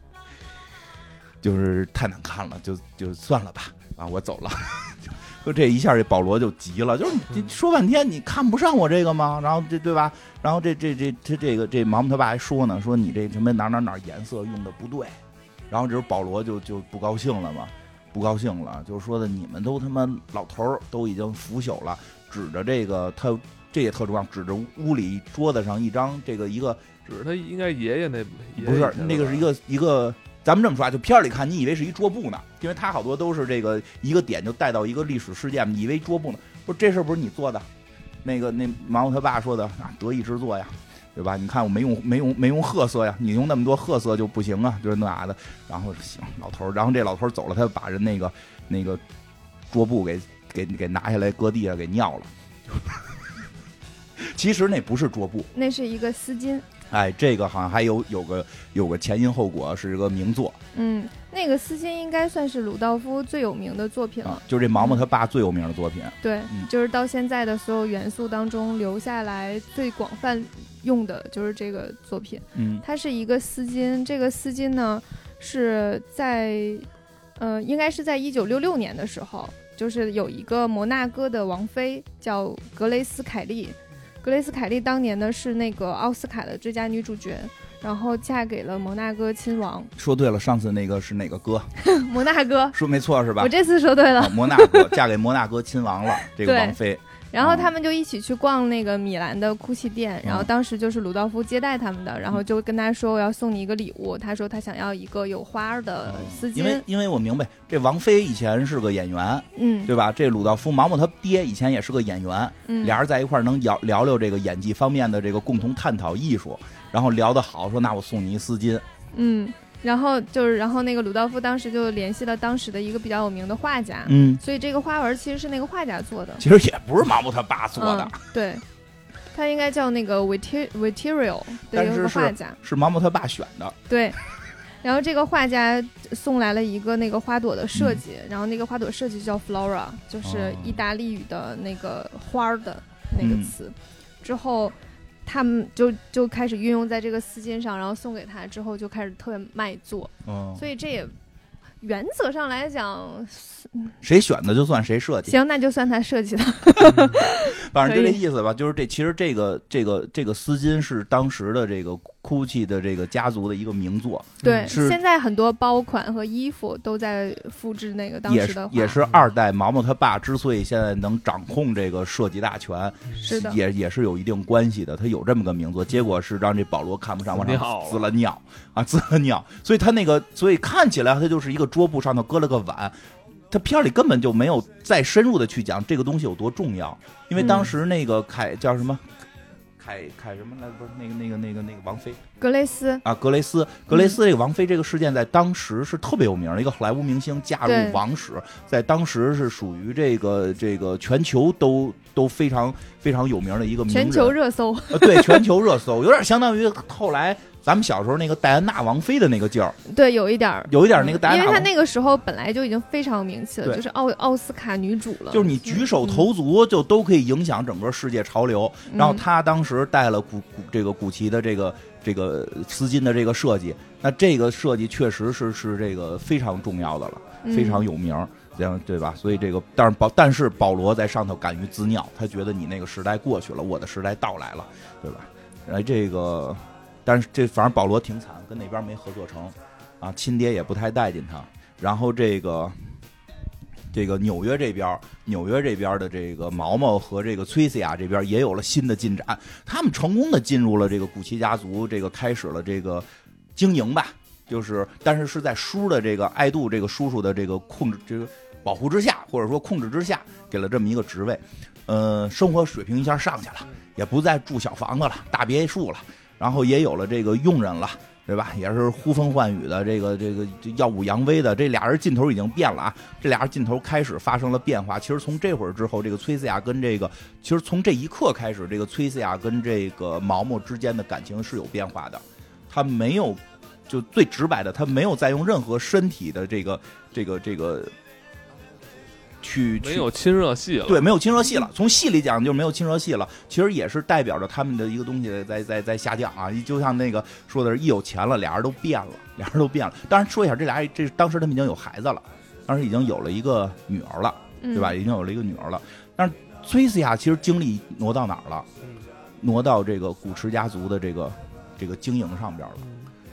就是太难看了，就就算了吧，啊，我走了。 就这一下，这保罗就急了，就是你嗯这说半天你看不上我这个吗？然后这对吧？然后这这这这这个这毛姆他爸还说呢，说你这什么哪哪哪颜色用的不对，然后这时候保罗就就不高兴了嘛，不高兴了，就是说的你们都他妈老头儿都已经腐朽了，指着这个他这也特重要，指着屋里桌子上一张这个一个只是他应该爷爷那爷爷不是以，前那的个吧是一个一个，咱们这么说啊，就片儿里看，你以为是一桌布呢，因为它好多都是这个一个点就带到一个历史事件，你以为桌布呢？不是，这事儿不是你做的，那个那马虎他爸说的啊，得意之作呀，对吧？你看我没用没用没用褐色呀，你用那么多褐色就不行啊，就是那啥的。然后行，老头儿，然后这老头儿走了，他就把人那个那个桌布给给给拿下来，搁地上给尿了。 其实那不是桌布，那是一个丝巾，哎，这个好像还有有个有个前因后果，是一个名作嗯，那个丝巾应该算是鲁道夫最有名的作品了啊，，就是这毛毛他爸最有名的作品。对，嗯就是到现在的所有元素当中留下来最广泛用的就是这个作品。嗯它是一个丝巾，这个丝巾呢是在，呃，应该是在一九六六年的时候，就是有一个摩纳哥的王妃叫格雷斯凯利，格雷斯凯利当年呢是那个奥斯卡的最佳女主角，然后嫁给了摩纳哥 亲王，说对了，上次那个是哪个哥？摩纳哥，说没错是吧我？这次说对了 啊，。摩纳哥嫁给摩纳哥亲王了，这个对王妃。然后他们就一起去逛那个米兰的嗯 GUCCI 店，然后当时就是鲁道夫接待他们的，然后就跟他说我要送你一个礼物，他说他想要一个有花儿的丝哦嗯因为巾，因为我明白，这王菲以前是个演员，嗯对吧？这鲁道夫毛毛他爹以前也是个演员，嗯，俩人在一块儿能聊聊聊这个演技方面的这个共同探讨艺术，然后聊得好，说那我送你一丝巾，嗯，然后就是然后那个鲁道夫当时就联系了当时的一个比较有名的画家，嗯，所以这个花纹其实是那个画家做的，其实也不是毛毛他爸做的，嗯、对，他应该叫那个 Viter Viterio 但是对，有一个是画家，是毛毛他爸选的，对。然后这个画家送来了一个那个花朵的设计，然后那个花朵设计叫 flora，就是意大利语的那个花儿的那个词。之后他们就就开始运用在这个丝巾上，然后送给他之后就开始特别卖座，嗯，所以这也原则上来讲，谁选的就算谁设计，行，那就算他设计的。嗯反正就这可以意思吧。就是这，其实这个这个这个丝巾是当时的这个 GUCCI 的这个家族的一个名作，对，是现在很多包款和衣服都在复制那个当也时是的也画是二代毛毛他爸之所以现在能掌控这个设计大权，是的也也是有一定关系的。他有这么个名作，结果是让这保罗看不上，往尿上了滋了尿啊，滋了尿。所以他那个，所以看起来他就是一个桌布上头搁了个碗。他片儿里根本就没有再深入的去讲这个东西有多重要，因为嗯当时那个凯叫什么，凯凯什么来着？不是那个那个那个那个王菲格蕾斯，啊，格雷斯，格雷斯这个王妃这个事件在当时是特别有名儿的一个好莱坞明星嫁入对王室，在当时是属于这个这个全球都都非常非常有名儿的一个名人全球热搜。 呃对全球热搜，有点相当于后来咱们小时候那个戴安娜王妃的那个劲儿，对，有一点儿，有一点那个戴安因娜为王她那个时候本来就已经非常有名气了，对就是奥奥斯卡女主了，就是你举手投足就都可以影响整个世界潮流。嗯然后他当时带了古古这个古奇的这个这个丝巾的这个设计，那这个设计确实是是这个非常重要的了，嗯非常有名儿。这样对吧？所以这个，但是保但是保罗在上头敢于自尿，他觉得你那个时代过去了，我的时代到来了，对吧？哎，这个，但是这反正保罗挺惨，跟那边没合作成，啊，亲爹也不太待见他。然后这个，这个纽约这边，纽约这边的这个毛毛和这个崔西亚这边也有了新的进展，他们成功的进入了这个古奇家族，这个开始了这个经营吧，就是但是是在叔的这个爱杜这个叔叔的这个控制这个保护之下，或者说控制之下，给了这么一个职位，呃，生活水平一下上去了，也不再住小房子了，大别墅了，然后也有了这个佣人了。对吧？也是呼风唤雨的，这个这个这耀武扬威的，这俩人劲头已经变了啊！这俩人劲头开始发生了变化。其实从这会儿之后，这个崔斯亚跟这个，其实从这一刻开始，这个崔斯亚跟这个毛毛之间的感情是有变化的。他没有，就最直白的，他没有再用任何身体的这个这个这个去没去有亲热戏了。对，没有亲热戏了。从戏里讲就没有亲热戏了，其实也是代表着他们的一个东西在在在下降啊。就像那个说的是，一有钱了，俩人都变了，俩人都变了。当然说一下，这俩这当时他们已经有孩子了，当时已经有了一个女儿了，对吧？嗯已经有了一个女儿了。但是崔斯亚其实精力挪到哪儿了？嗯挪到这个古驰家族的这个这个经营上边了。